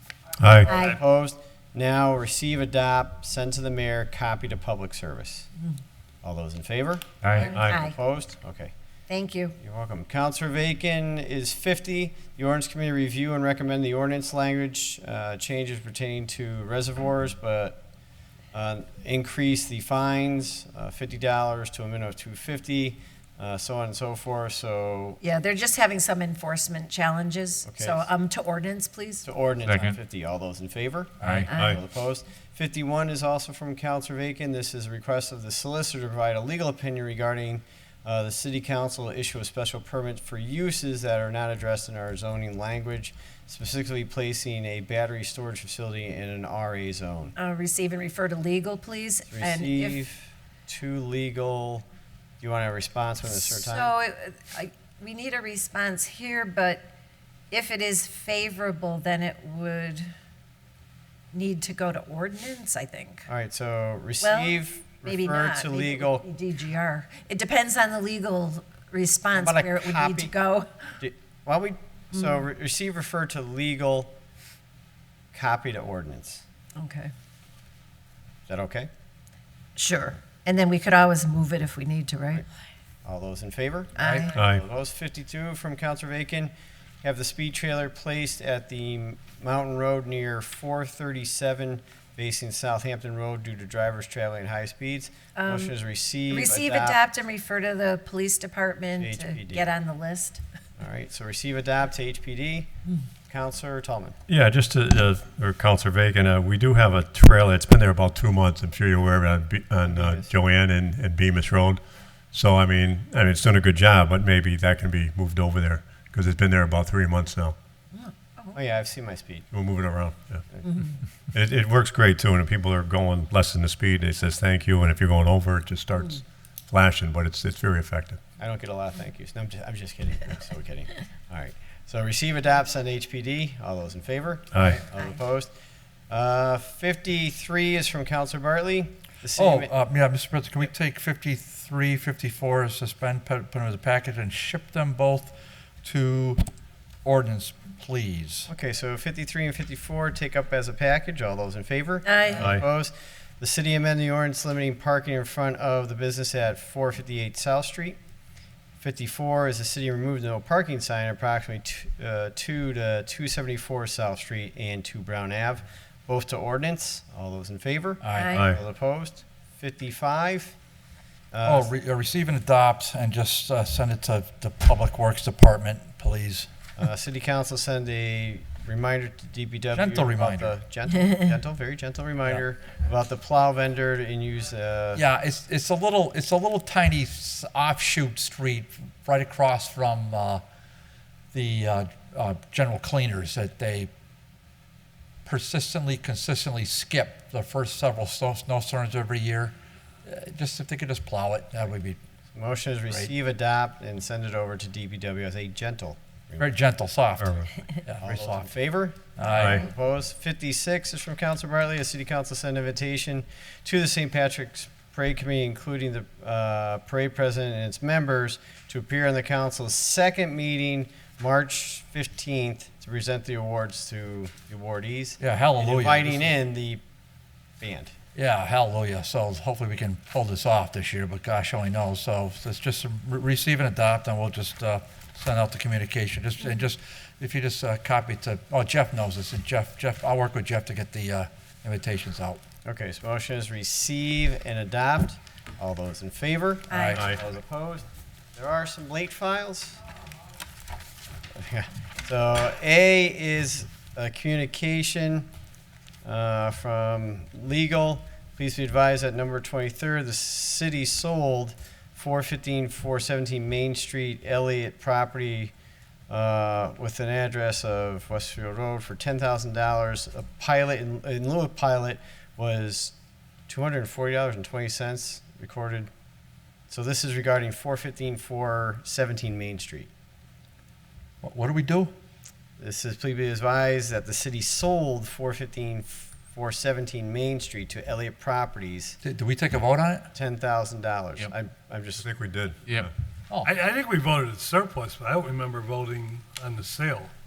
Aye. Aye. Opposed? Now receive, adopt, send to the mayor, copy to public service. All those in favor? Mm-hmm. Aye. Opposed? Okay. Thank you. You're welcome. Counselor Vacan is 50. The ordinance committee review and recommend the ordinance language uh, changes pertaining to reservoirs, but uh, increase the fines, uh, $50 to a minimum of 250, uh, so on and so forth. So Yeah, they're just having some enforcement challenges. Okay. So, um, to ordinance, please. to ordinance on Second. 50. All those in favor? Aye. All opposed. 51 is also from Counselor Vacan. This is a request of the solicitor to provide a legal opinion regarding uh, the city council to issue a special permit for uses that are not addressed in our zoning language, specifically placing a battery storage facility in an RA zone. Uh, receive and refer to legal, please. And if Receive to legal, do you want a response within a certain time? So, it- I, we need a response here, but if it is favorable, then it would need to go to ordinance, I think. All right, so Well, receive, maybe refer not. to Maybe it legal. would be DGR. It depends on the legal response about a where it would need copy? to go. Do- Why don't we, so Hmm. re- receive, refer to legal, copy to ordinance. Okay. Is that okay? Sure. And then we could always move it if we need to, right? All those in favor? Aye. Aye. All those 52 from Counselor Vacan. Have the speed trailer placed at the Mountain Road near 437 facing Southampton Road due to drivers traveling at high speeds. Motion is receive, Um, Receive, adopt. adopt, and refer to the police department to HPD. get on the list. All right, so receive, adopt to HPD. Counselor Tallman. Yeah, just to, uh, or Counselor Vacan, uh, we do have a trailer. It's been there about two months. I'm sure you're aware of it on, Be- on uh, Yes. Joanne and, and Bemis Road. So, I mean, I mean, it's done a good job, but maybe that can be moved over there because it's been there about three months now. Oh, yeah, I've seen my speed. We'll move it around. Yeah. It, it works great too. And if people are going less than the speed, it says thank you. And if you're going over, it just starts flashing, but it's, it's very effective. I don't get a lot of thank yous. No, I'm just, I'm just kidding. I'm so kidding. All right. So receive, adopt, send to HPD. All those in favor? Aye. All opposed? Uh, 53 is from Counselor Bartley. The city Oh, ma- uh, yeah, Mr. President, can we take 53, 54, suspend, put put them as a package, and ship them both to ordinance, please? Okay, so 53 and 54 take up as a package. All those in favor? Aye. Aye. Opposed? The city amended the ordinance limiting parking in front of the business at 458 South Street. 54 is the city removed no parking sign approximately t- uh, 2 to 274 South Street and 2 Brown Ave, both to ordinance. All those in favor? Aye. Aye. All opposed? 55? Oh, re- uh, receive and adopt, and just uh, send it to the Public Works Department, please. Uh, City Council send a reminder to DPW. Gentle about the- reminder. Gentle, gentle, very gentle reminder about the plow vendor and use, uh, Yeah, it's, it's a little, it's a little tiny s- offshoot street right across from uh, the uh, uh, general cleaners that they persistently, consistently skip the first several snow- snowstorms every year. Uh, Just if they could just plow it, that would be motion is receive, adopt, and send it over to DPW as a gentle. very gentle, soft. Or- Yeah, All very those in soft. favor? Aye. Opposed? Fifty-six is from Council Bartley, a city council send invitation to the St. Patrick's Parade Committee, including the uh, parade president and its members, to appear on the council's second meeting, March fifteenth, to present the awards to the awardees. Yeah, and hallelujah. Inviting This is- in the band. Yeah, hallelujah. So hopefully we can pull this off this year, but gosh only knows. So let's just re- receive and adopt, and we'll just uh, send out the communication. Just and just if you just uh, copy to oh Jeff knows this, and Jeff Jeff I'll work with Jeff to get the uh, invitations out. Okay, so motion is receive and adopt. All those in favor? Aye. Aye. All those opposed? There are some late files. Yeah. So A is a communication uh, from legal. Please be advised that number 23, the city sold 415, 417 Main Street Elliott property uh, with an address of Westfield Road for $10,000. A pilot, in in lieu of pilot, was $240.20 recorded. So this is regarding 415, 417 Main Street. What, what do we do? This is please be advised that the city sold 415, 417 Main Street to Elliott Properties, Did, do we take a vote on it? $10,000. Yep. I'm, I'm I just, think we did. Yeah. Oh, I, I think we voted surplus, but I don't remember voting on the sale.